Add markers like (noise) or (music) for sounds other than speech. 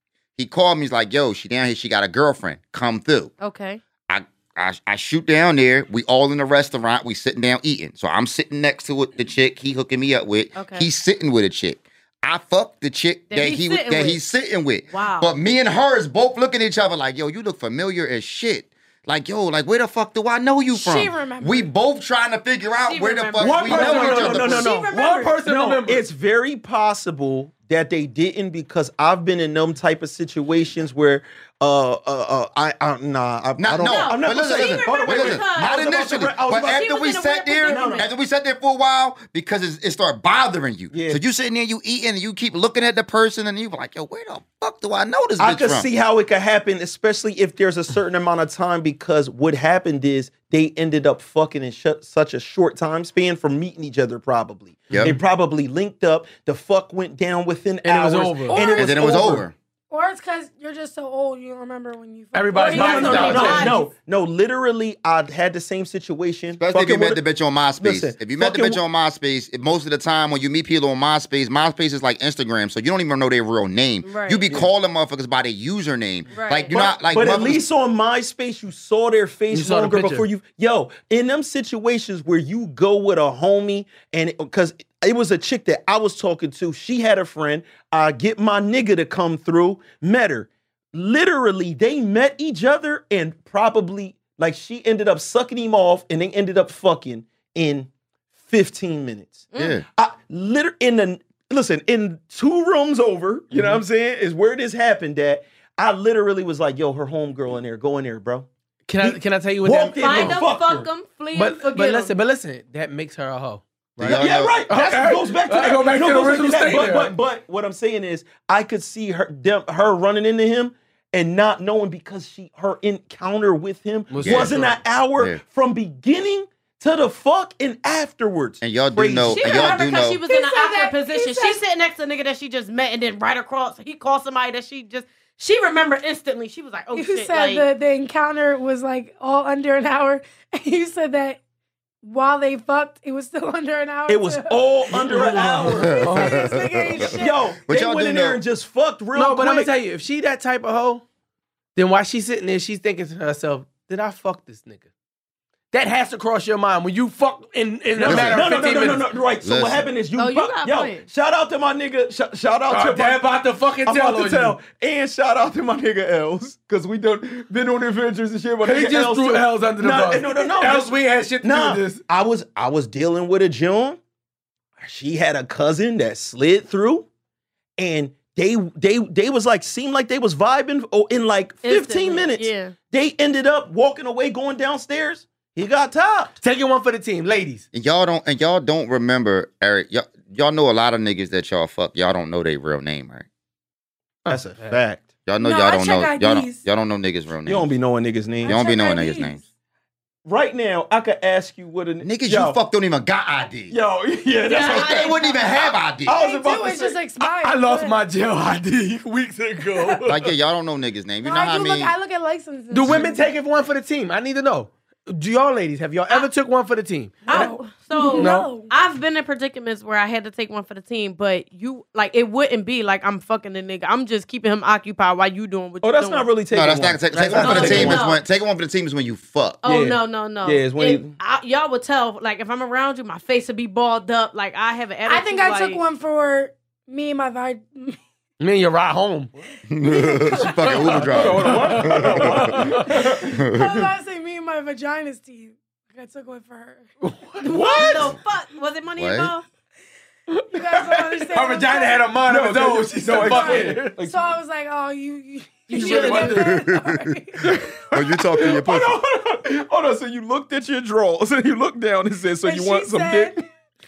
He called me. He's like, "Yo, she down here. She got a girlfriend. Come through." Okay. I, I I shoot down there. We all in the restaurant. We sitting down eating. So I'm sitting next to the chick he hooking me up with. Okay. He's sitting with a chick. I fucked the chick that, That he's he was- sitting that with. he's sitting with. Wow. But me and her is both looking at each other like, yo, you look familiar as shit. Like, yo, like where the fuck do I know you She from? remembered. We both trying to figure out She where the remembered. fuck One we person- know no, each no, other. no, no, from. no. She remembered. One person No, remember. it's very possible that they didn't because I've been in them type of situations where uh uh, uh I, I nah I, I Not, don't no, No, I'm not but listen, she listen, hold on, remembered wait, listen. because- Not I was about to initially, bring- I was but about to- after She we was in a sat there, representative. after we sat there for a while, because it's, it started bothering you. Yeah. So you sitting there, you eating, and you keep looking at the person, and you be like, yo, where the fuck do I know this bitch I could from? see how it could happen, especially if there's a certain amount of time. Because what happened is they ended up fucking in sh- such a short time span from meeting each other. Probably Yep. they probably linked up. The fuck went down within And it hours, was over. and it was, and then it was over. over. Or it's because you're just so old, you don't remember when you. Everybody's Or No, you no, minds down. don't know no, no, your no, body. no. Literally, I had the same situation. Especially if you Fucking met the with- bitch on MySpace. Listen, if you met the fucking bitch on MySpace, it- most of the time when you meet people on MySpace, MySpace is like Instagram, so you don't even know their real name. Right. You be Yeah. calling motherfuckers by their username. Right. Like you're but, not like but at motherfuckers- least on MySpace, you saw their face You saw the longer picture. before you. Yo, in them situations where you go with a homie, and because it was a chick that I was talking to, she had a friend. I get my nigga to come through, met her. Literally, they met each other and probably like she ended up sucking him off, and they ended up fucking in fifteen minutes. yeah. Mm. I literally in the listen in two rooms over. You Mm-hmm. know what I'm saying? Is where this happened. That I literally was like, "Yo, her homegirl in there, go in there, bro." Can I can I tell you what Walked that? in Find and them, fucked fuck her. them, flee, and But forget but 'em. listen, but listen, that makes her a hoe. Do y'all Yeah, know- right. That Okay. goes back to All right, that. go back No, to the goes original that. statement. But, but but what I'm saying is, I could see her them, her running into him. And not knowing because she her encounter with him Was was not sexual. an hour Yeah. from beginning to the fuck and afterwards. And y'all do Crazy. know- She And y'all remember do because know- she was He in an said awkward that- he position. said- She sitting next to a nigga that she just met, and then right across, he called somebody that she just she remembered instantly. She was like, "Oh You shit!" said like, the, the encounter was like all under an hour, (laughs) and you said that while they fucked, it was still (laughs) under an hour. It was too. (laughs) all (laughs) under an hour. Oh, This nigga ain't shit. Yo, But they y'all went do in know- there and just fucked real No, quick. but I'm gonna tell you, if she that type of hoe, then why she sitting there, she's thinking to herself, "Did I fuck this nigga?" That has to cross your mind when you fuck in in a Listen. matter No, of no, no, fifteen no, no, minutes. no, Right. So what Listen. happened is you. Oh, you bu- got yo, point. shout out to my nigga. Sh- shout out Oh, to my, damn, about to fucking I'm tell about on to tell. you. And shout out to my nigga Els because we done been on adventures and shit. But He nigga just Els threw too. Els under the Nah, bus. No, no, no. Els, just- we had shit to do nah, with this. I was I was dealing with a June. She had a cousin that slid through, and they they they was like seemed like they was vibing. Oh, in like 15 instantly. minutes, Yeah. they ended up walking away, going downstairs. He got topped. Taking one for the team, ladies. And y'all don't and y'all don't remember Eric. Y'all, y'all know a lot of niggas that y'all fuck. Y'all don't know their real name, right? That's a fact. Y'all know No, y'all I don't know check y'all don't, IDs. y'all don't know niggas real name. You don't be knowing niggas' names. Y'all don't be knowing Check niggas' IDs. names. Right now, I could ask you what a Niggas yo, you fuck don't even got ID. Yo, (laughs) Oh. yeah, that's Yeah, what I'm They saying. wouldn't even have ID. I was They about do, to it's say, just expired. I lost Yeah. my (laughs) jail ID weeks ago. (laughs) Like yeah, y'all don't know niggas' name. You No, know I how I do look. mean? I look at licenses. do women take it for one for the team? I need to know. Do y'all ladies have y'all ever took one for the team? Oh, so (laughs) No. I've been in predicaments where I had to take one for the team, but you like it wouldn't be like I'm fucking the nigga. I'm just keeping him occupied while you doing what Oh, you're that's doing. not really taking. No, that's one. not take, take That's one not for the taking team. one. Is when take one for the team is when you fuck. Oh Yeah. no no no! Yeah, it's when If you- I, y'all would tell like if I'm around you, my face would be balled up. Like I have an attitude. I think I took like- one for me and my vi- (laughs) Me and your ride home. (laughs) she fucking Uber Hold (laughs) on, driver. what? Hold on, what? I was about to say me and my vagina's team. Like I took one for her. (laughs) What the fuck was it? Money What? involved? You guys don't understand. what Her I'm vagina saying. had a mind of its No, own. She said, "Fuck it." So I was like, oh, you you, You should really have done that. (laughs) Sorry. Oh, you talking your Hold pussy? on, hold on, hold on. So you looked at your drawers (laughs) and you looked down and said, "So And you she want some said- dick?"